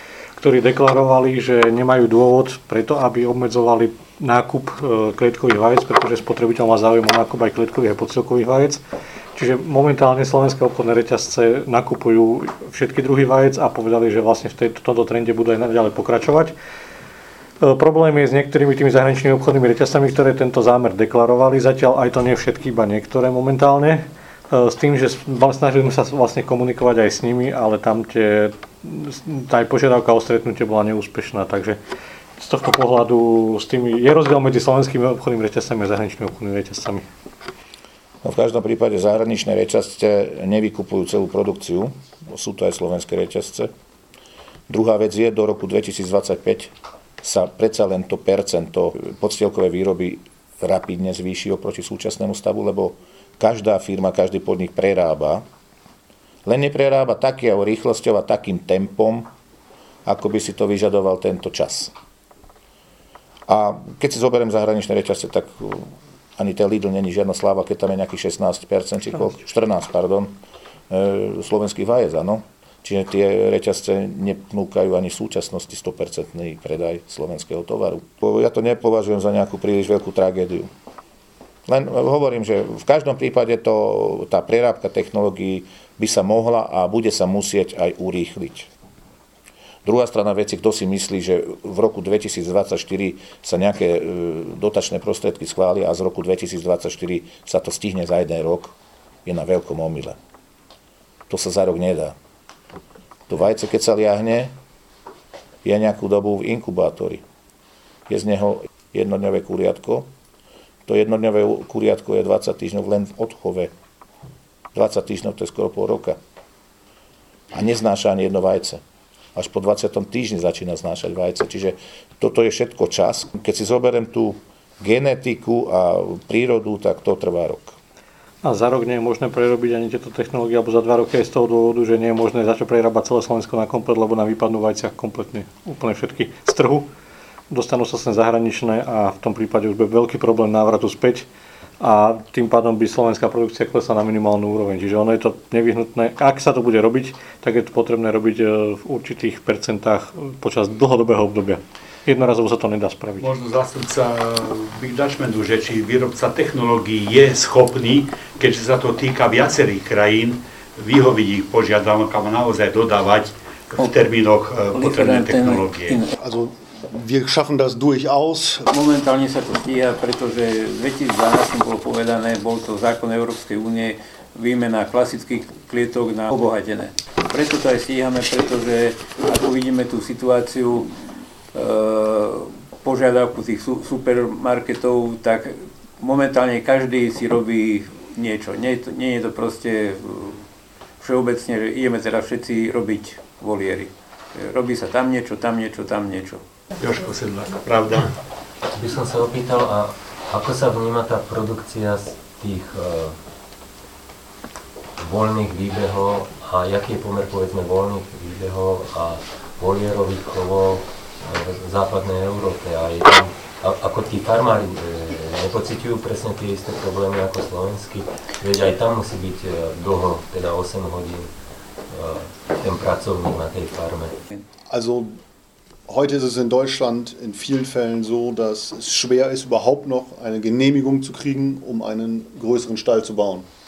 ktorí deklarovali, že nemajú dôvod preto, aby obmedzovali nákup e, klietkových vajec, pretože spotrebiteľ má záujem o nákup aj klietkových a podcelkových vajec. Čiže momentálne slovenské obchodné reťazce nakupujú všetky druhy vajec a povedali, že vlastne v tomto trende budú aj naďalej pokračovať. E, Problém je s niektorými tými zahraničnými obchodnými reťazcami, ktoré tento zámer deklarovali. Zatiaľ aj to nie všetky, iba niektoré momentálne. E, S tým, že snažili sme sa vlastne komunikovať aj s nimi, ale tam tie, tá aj požiadavka o stretnutie bola neúspešná. Takže z tohto pohľadu s tými, je rozdiel medzi slovenskými obchodnými reťazcami a zahraničnými obchodnými reťazcami. No v každom prípade zahraničné reťazce nevykupujú celú produkciu, sú to aj slovenské reťazce. Druhá vec je, do roku 2025 sa predsa len to percento podstielkovej výroby rapidne zvýši oproti súčasnému stavu, lebo každá firma, každý podnik prerába, len neprerába takého rýchlosťou a takým tempom, ako by si to vyžadoval tento čas. A keď si zoberiem zahraničné reťazce, tak uh, ani ten Lidl není žiadna sláva, keď tam je nejakých 16%, či koľko? 14, pardon, e, slovenských vajec, áno. Čiže tie reťazce nepnúkajú ani v súčasnosti 100% predaj slovenského tovaru. Ja to nepovažujem za nejakú príliš veľkú tragédiu. Len hovorím, že v každom prípade to, tá prerábka technológií by sa mohla a bude sa musieť aj urýchliť. Druhá strana veci, kto si myslí, že v roku 2024 sa nejaké e, dotačné prostriedky schvália a z roku 2024 sa to stihne za jeden rok, je na veľkom omyle. To sa za rok nedá. To vajce, keď sa liahne, je nejakú dobu v inkubátori. Je z neho jednodňové kuriatko. To jednodňové kuriatko je 20 týždňov len v odchove. 20 týždňov to je skoro pol roka. A neznáša ani jedno vajce. Až po 20. týždni začína znášať vajce. Čiže toto je všetko čas. Keď si zoberiem tú genetiku a prírodu, tak to trvá rok. A za rok nie je možné prerobiť ani tieto technológie, alebo za dva roky aj z toho dôvodu, že nie je možné začať prerábať celé Slovensko na komplet, lebo nám vypadnú vajcia kompletne, úplne všetky z trhu. Dostanú sa sem zahraničné a v tom prípade už bude veľký problém návratu späť a tým pádom by slovenská produkcia klesla na minimálnu úroveň. Čiže ono je to nevyhnutné. Ak sa to bude robiť, tak je to potrebné robiť e, v určitých percentách počas dlhodobého obdobia. Jednorazovo sa to nedá spraviť. Možno zástupca Big Dutchmanu, že či výrobca technológií je schopný, keďže sa to týka viacerých krajín, vyhoviť ich požiadavkám a naozaj dodávať v termínoch e, potrebné technológie. Also Wir schaffen das durchaus. Momentálne sa to stíha, pretože v 2012 bolo povedané, bol to zákon Európskej únie, výmena klasických klietok na obohatené. Preto to aj stíhame, pretože ako vidíme tú situáciu e, požiadavku tých su, supermarketov, tak momentálne každý si robí niečo. Nie, nie je to proste všeobecne, že ideme teraz všetci robiť voliery. Robí sa tam niečo, tam niečo, tam niečo. Jožko Sedlák, pravda. By som sa opýtal, a ako sa vníma tá produkcia z tých uh, voľných výbehov a jaký je pomer povedzme voľných výbehov a volierových chovov v západnej Európe a je tam, ako tí farmári e, nepociťujú presne tie isté problémy ako slovenskí, veď aj tam musí byť e, dlho, teda 8 hodín e, ten pracovník na tej farme. Also Heute ist es in Deutschland in vielen Fällen so, dass es schwer ist, überhaupt noch eine Genehmigung zu kriegen, um einen größeren Stall zu bauen.